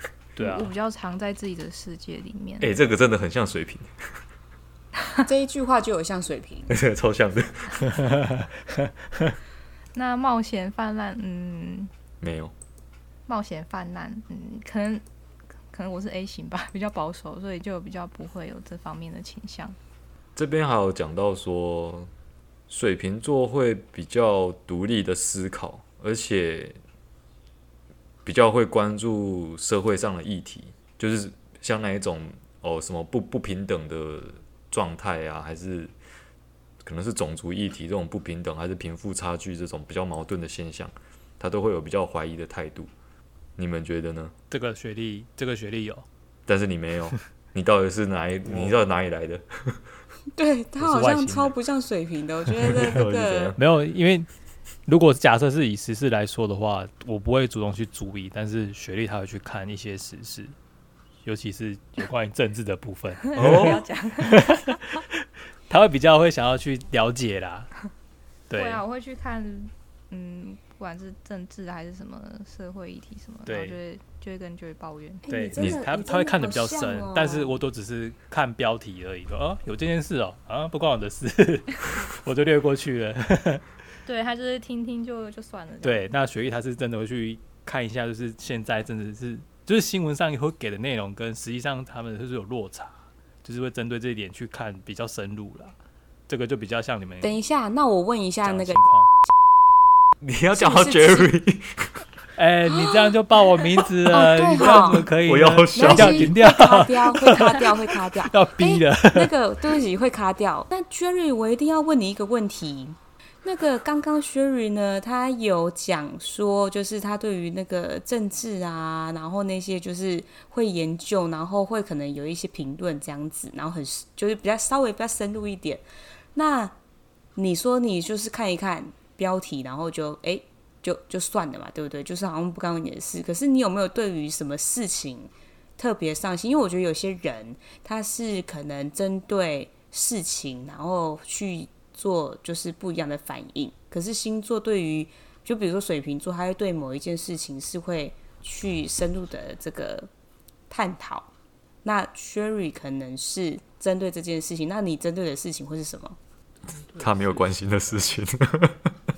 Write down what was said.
对啊我，比较常在自己的世界里面。哎、这个真的很像水瓶， 啊这一句话就有像水 瓶，这个超像的。那冒险泛滥，嗯，没有，冒险泛滥，嗯，可能可能我是 A 型吧，比较保守，所以就比较不会有这方面的倾向。这边还有讲到说，水瓶座会比较独立的思考，而且比较会关注社会上的议题，就是像那一种哦什么不不平等的状态啊，还是可能是种族议题这种不平等，还是贫富差距这种比较矛盾的现象，他都会有比较怀疑的态度。你们觉得呢？这个学历，这个学历有，但是你没有，你到底是哪一？你到底哪里来的？对他我好是外星像人超不像水瓶的，我 觉得这我是怎个样没有？因为如果假设是以时事来说的话，我不会主动去注意，但是学历他会去看一些时事，尤其是有关于政治的部分， 不要哦，讲，他会比较会想要去了解啦。对会啊，我会去看，嗯，不管是政治还是什么社会议题什么，然后对就会就会跟就会抱怨。 对哎你真的他你真的他会看的比较好像深，哦但是我都只是看标题而已，说啊有这件事哦，啊不关我的事， 我就略过去了。 对他就是听听就就算了。对，，那雪莉她是真的会去看一下，就是现在真的是就是新闻上会给的内容跟实际上他们就是有落差，就是会针对这一点去看比较深入啦。这个就比较像你们等一下，那我问一下讲那的个情，况。 你要讲到是不是 Jerry。哎、你这样就报我名字哦了，对你这样哦怎么可以呢？我要没笑停关掉，系停掉会，卡掉，会卡掉，会卡掉。要逼的。 那个，对不起，会卡掉。那 Jerry，我一定要问你一个问题。那个刚刚 Sherry 呢，他有讲说，就是他对于那个政治啊，然后那些就是会研究，然后会可能有一些评论这样子，然后很就是比较稍微比较深入一点。那你说你就是看一看标题，然后就哎、就就算了嘛，对不对？就是好像不干你的事。可是你有没有对于什么事情特别上心？因为我觉得有些人他是可能针对事情，然后去做就是不一样的反应。可是星座对于，就比如说水瓶座，他会对某一件事情是会去深入的这个探讨。那 Sherry 可能是针对这件事情，那你针对的事情会是什么？他没有关心的事 情，